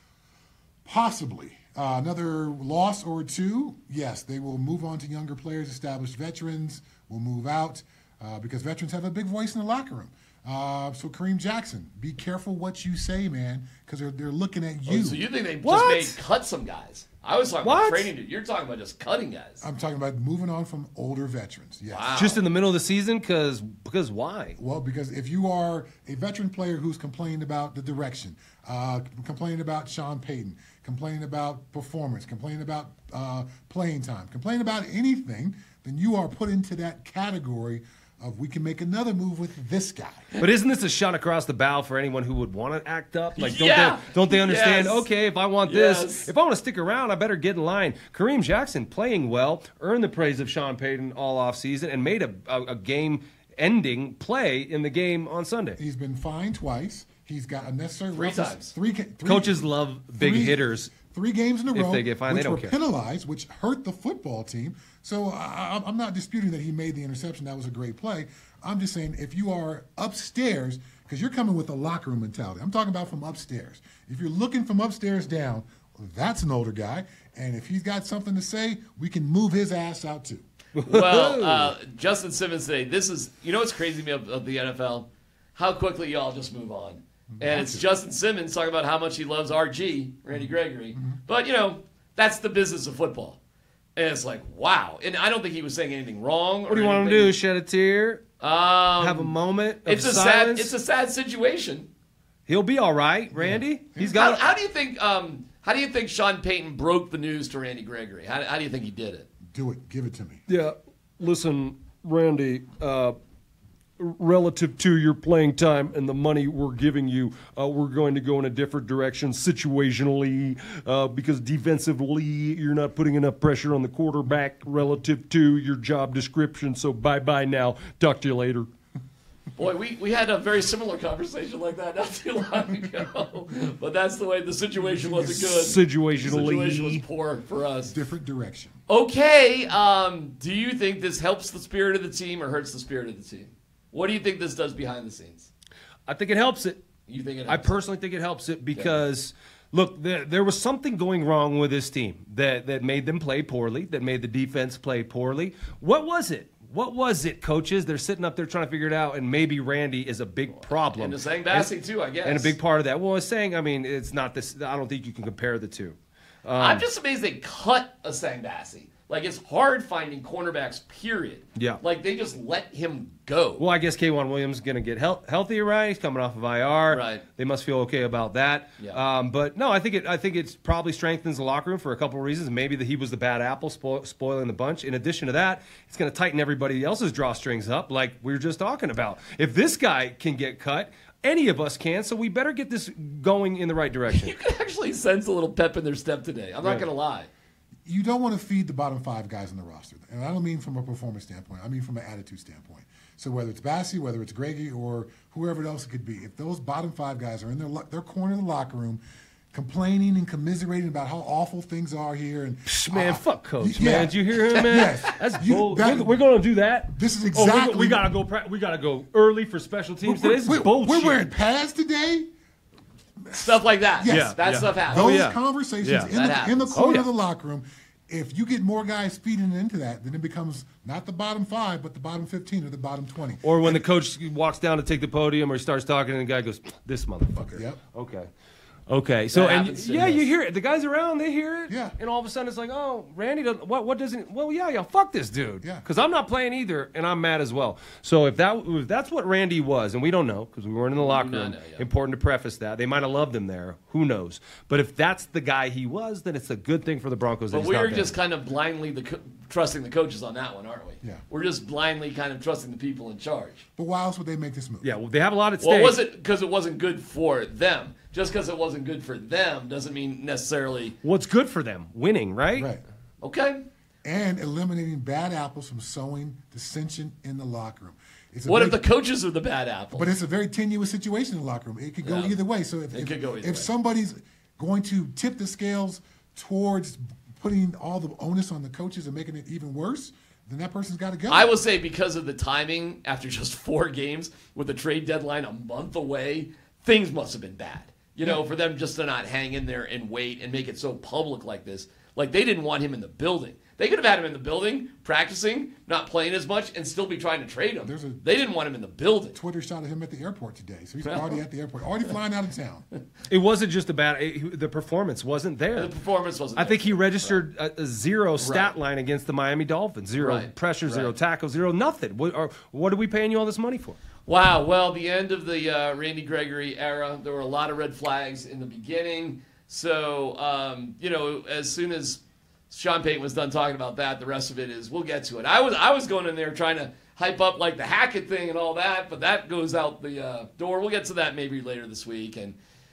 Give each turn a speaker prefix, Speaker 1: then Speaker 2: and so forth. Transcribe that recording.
Speaker 1: Possibly. Uh, another loss or two. Yes, they will move on to younger players, established veterans will move out uh, because veterans have a big voice in the locker room. Uh, so, Kareem Jackson, be careful what you say, man, because they're, they're looking at you.
Speaker 2: So you think they
Speaker 3: What?
Speaker 2: just made cut some guys? I was talking
Speaker 3: What?
Speaker 2: about training. dude. You're talking about just cutting guys.
Speaker 1: I'm talking about moving on from older veterans. Yes.
Speaker 2: Wow.
Speaker 3: Just in the middle of the season, because because why?
Speaker 1: Well, because if you are a veteran player who's complained about the direction, uh, complained about Sean Payton, complained about performance, complained about uh, playing time, complained about anything, then you are put into that category of we can make another move with this guy.
Speaker 3: But isn't this a shot across the bow for anyone who would want to act up? Like, don't
Speaker 2: Yeah.
Speaker 3: they, don't they understand?
Speaker 2: Yes.
Speaker 3: Okay, if I want this,
Speaker 2: Yes.
Speaker 3: if I want to stick around, I better get in line. Kareem Jackson playing well, earned the praise of Sean Payton all offseason, and made a, a, a game-ending play in the game on Sunday.
Speaker 1: He's been fined twice. He's got unnecessary
Speaker 2: Three
Speaker 1: roughness-
Speaker 2: times.
Speaker 1: Three, ca- three
Speaker 3: Coaches love big
Speaker 1: three-
Speaker 3: hitters.
Speaker 1: Three games in a
Speaker 3: If
Speaker 1: row.
Speaker 3: they get fined, they
Speaker 1: which
Speaker 3: don't
Speaker 1: were
Speaker 3: care.
Speaker 1: penalized, which hurt the football team. So I, I- I'm not disputing that he made the interception. That was a great play. I'm just saying if you are upstairs, because you're coming with a locker room mentality. I'm talking about from upstairs. If you're looking from upstairs down, that's an older guy, and if he's got something to say, we can move his ass out too.
Speaker 2: well, uh, Justin Simmons today. This is you know what's crazy to me of, of the NFL, how quickly y'all just move on. And it's Justin Simmons talking about how much he loves RG Randy
Speaker 3: Mm-hmm.
Speaker 2: Gregory, but you know that's the business of football. And it's like wow. And I don't think he was saying anything wrong.
Speaker 3: What do you want him to do? Shed a tear?
Speaker 2: Um,
Speaker 3: Have a moment of
Speaker 2: it's a sad.
Speaker 3: silence?
Speaker 2: It's a sad situation.
Speaker 3: He'll be all right, Randy. He's
Speaker 2: How,
Speaker 3: got.
Speaker 2: how do you think? Um, how do you think Sean Payton broke the news to Randy Gregory? How, how do you think he did it?
Speaker 1: Do it. Give it to me.
Speaker 3: Yeah. Listen, Randy, uh, relative to your playing time and the money we're giving you, uh, we're going to go in a different direction situationally uh, because defensively, you're not putting enough pressure on the quarterback relative to your job description. So bye bye now. Talk to you later.
Speaker 2: Boy, we, we had a very similar conversation like that not too long ago. But that's the way the situation wasn't good. The situation was
Speaker 3: Situationally.
Speaker 2: poor for us.
Speaker 1: Different direction.
Speaker 2: Okay, um, do you think this helps the spirit of the team or hurts the spirit of the team? What do you think this does behind the scenes?
Speaker 3: I think it helps it.
Speaker 2: You think it
Speaker 3: I
Speaker 2: helps?
Speaker 3: personally think it helps it because look, there, there was something going wrong with this team that that made them play poorly, that made the defense play poorly. What was it? What was it, coaches? They're sitting up there trying to figure it out, and maybe Randy is a big problem.
Speaker 2: and the Zang Bassey, too, I guess.
Speaker 3: And a big part of that. Well, I was saying, I mean, it's not this. I don't think you can compare the two. um,
Speaker 2: I'm just amazed they cut a Sangbassy. Like, it's hard finding cornerbacks, period.
Speaker 3: Yeah.
Speaker 2: Like, they just let him go.
Speaker 3: Well, I guess Kwan Williams is going to get health, healthier, right? He's coming off of IR.
Speaker 2: Right.
Speaker 3: They must feel okay about that.
Speaker 2: Yeah.
Speaker 3: Um, but no, I think it. I think it's probably strengthens the locker room for a couple of reasons. Maybe that he was the bad apple, spo- spoiling the bunch. In addition to that, it's going to tighten everybody else's drawstrings up, like we were just talking about. If this guy can get cut, any of us can. So we better get this going in the right direction.
Speaker 2: you can actually sense a little pep in their step today. I'm not
Speaker 3: Right.
Speaker 2: going to lie.
Speaker 1: you don't want to feed the bottom five guys on the roster. And I don't mean from a performance standpoint, I mean from an attitude standpoint. So whether it's Bassie, whether it's Greggy, or whoever else it could be, if those bottom five guys are in their, lo- their corner of the locker room complaining and commiserating about how awful things are here and
Speaker 3: Psh, Man,
Speaker 1: Ah,
Speaker 3: fuck coach,
Speaker 1: y- yeah.
Speaker 3: man. Did you hear him, man?
Speaker 1: Yes.
Speaker 3: That's
Speaker 1: You-
Speaker 3: bull.
Speaker 1: that-
Speaker 3: we're, going to do that.
Speaker 1: This is
Speaker 3: Oh, we're go-
Speaker 1: exactly-
Speaker 3: we gotta go. pra- we gotta go early for special teams. today. This is
Speaker 1: we're,
Speaker 3: bullshit.
Speaker 1: we're wearing pads today?
Speaker 2: Stuff like that.
Speaker 1: Yes.
Speaker 2: That
Speaker 3: Yeah.
Speaker 2: stuff happens.
Speaker 1: Those
Speaker 3: yeah.
Speaker 1: conversations
Speaker 3: Oh, Yeah.
Speaker 1: in,
Speaker 2: That
Speaker 1: the, in the
Speaker 2: happens.
Speaker 1: corner
Speaker 3: Oh, yeah.
Speaker 1: of the locker room. If you get more guys feeding into that, then it becomes not the bottom five, but the bottom 15 or the bottom 20.
Speaker 3: Or when the coach walks down to take the podium or he starts talking and the guy goes, this motherfucker.
Speaker 1: Yep.
Speaker 3: Okay. Okay. So,
Speaker 2: That
Speaker 3: and
Speaker 2: happens to
Speaker 3: yeah,
Speaker 2: us.
Speaker 3: you hear it. The guys around, they hear it.
Speaker 1: Yeah.
Speaker 3: And all of a sudden it's like, oh, Randy, doesn't, what, what doesn't, well, yeah, yeah, fuck this dude.
Speaker 1: Yeah.
Speaker 3: Because I'm not playing either and I'm mad as well. So if that if that's what Randy was, and we don't know because we weren't in the locker
Speaker 2: No,
Speaker 3: room,
Speaker 2: no, yeah.
Speaker 3: important to preface that. They might have loved him there. Who knows? But if that's the guy he was, then it's a good thing for the Broncos. that
Speaker 2: But
Speaker 3: he's
Speaker 2: we
Speaker 3: not
Speaker 2: are
Speaker 3: there.
Speaker 2: just kind of blindly the co- trusting the coaches on that one, aren't we?
Speaker 1: Yeah.
Speaker 2: We're just blindly kind of trusting the people in charge.
Speaker 1: But why else would they make this move?
Speaker 3: Yeah, well, they have a lot at stake.
Speaker 2: Well, it wasn't because it wasn't good for them. Just because it wasn't good for them doesn't mean necessarily
Speaker 3: What's good for them? Winning, right?
Speaker 1: Right.
Speaker 2: okay.
Speaker 1: And eliminating bad apples from sowing dissension in the locker room. It's a
Speaker 2: What if
Speaker 1: very-
Speaker 2: the coaches are the bad apple?
Speaker 1: But it's a very tenuous situation in the locker room. It could go
Speaker 2: Yeah.
Speaker 1: either way. So if,
Speaker 2: It
Speaker 1: if,
Speaker 2: could go either
Speaker 1: if
Speaker 2: way.
Speaker 1: somebody's going to tip the scales towards putting all the onus on the coaches and making it even worse, then that person's got to go.
Speaker 2: I will say because of the timing, after just four games with the trade deadline a month away, things must have been bad. You know, for them just to not hang in there and wait and make it so public like this. Like they didn't want him in the building. They could have had him in the building, practicing, not playing as much, and still be trying to trade him.
Speaker 1: There's a-
Speaker 2: they didn't want him in the building.
Speaker 1: Twitter shot at him at the airport today, so he's already at the airport, already flying out of town.
Speaker 3: It wasn't just about it, the performance wasn't there.
Speaker 2: The performance wasn't.
Speaker 3: I
Speaker 2: there.
Speaker 3: think he registered a, a zero stat line against the Miami Dolphins. Zero
Speaker 2: Right,
Speaker 3: pressure, zero
Speaker 2: right.
Speaker 3: tackle, zero nothing. What are, what are we paying you all this money for?
Speaker 2: Wow. Well, the end of the uh, Randy Gregory era, there were a lot of red flags in the beginning. So, um, you know, as soon as Sean Payton was done talking about that, the rest of it is we'll get to it. I was I was going in there trying to hype up like the Hackett thing and all that, but that goes out the uh, door. We'll get to that maybe later this week and